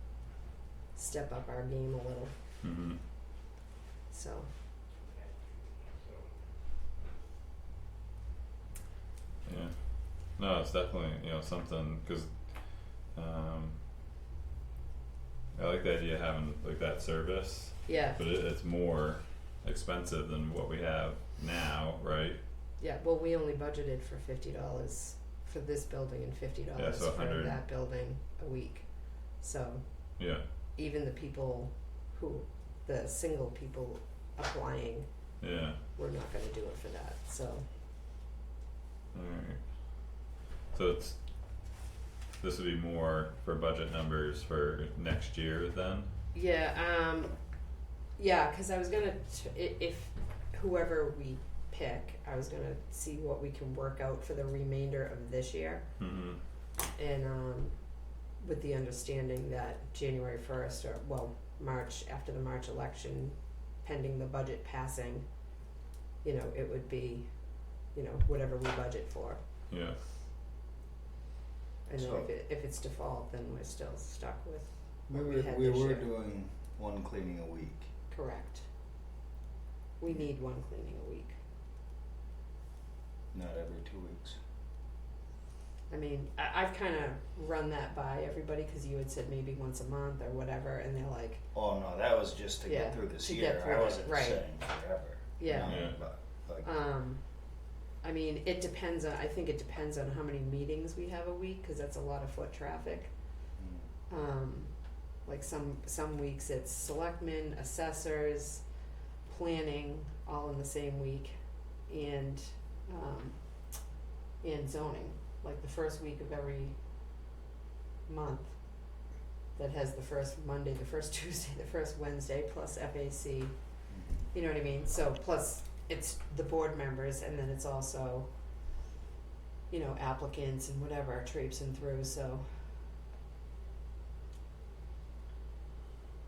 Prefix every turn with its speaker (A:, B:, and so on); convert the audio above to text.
A: step up our game a little.
B: Mm-hmm.
A: So
B: Yeah. No, it's definitely you know something because, um, I like the idea of having like that service,
A: yeah,
B: but it, it's more expensive than what we have now, right?
A: yeah. Well, we only budgeted for fifty dollars for this building and fifty dollars
B: Yeah, so
A: for
B: 100.
A: that building a week. So
B: Yeah.
A: even the people who, the single people applying,
B: Yeah.
A: we're not going to do it for that. So
B: Alright. So it's this would be more for budget numbers for next year then.
A: Yeah, um, yeah, cause I was gonna, t- i- if whoever we pick, I was gonna see what we can work out for the remainder of this year.
B: Mm-hmm.
A: And, um, with the understanding that January first or, well, March, after the March election, pending the budget passing, you know, it would be, you know, whatever we budget for.
B: Yeah.
A: And then
C: So-
A: if it, if it's default, then we're still stuck with,
C: We
A: what we
C: were,
A: had
C: we
A: this
C: were
A: year.
C: doing one cleaning a week.
A: correct. We need one cleaning a week.
C: Not every two weeks.
A: I mean, I, I've kind of run that by everybody because you had said maybe once a month or whatever, and they're like,
C: Oh no, that was just to
A: Yeah,
C: get through this
A: to
C: year.
A: get through it,
C: I wasn't
A: right.
C: saying forever.
A: yeah.
C: No,
B: Yeah.
C: But like
A: Um, I mean, it depends on. I think it depends on how many meetings we have a week because that's a lot of foot traffic.
C: mm,
A: Um, like some some weeks it's selectmen, assessors, planning, all in the same week, and um, and zoning. Like the first week of every month. That has the first Monday, the first Tuesday, the first Wednesday, plus FAC.
C: mhm.
A: You know what I mean? So plus it's the board members and then it's also you know, applicants and whatever traipsing through, so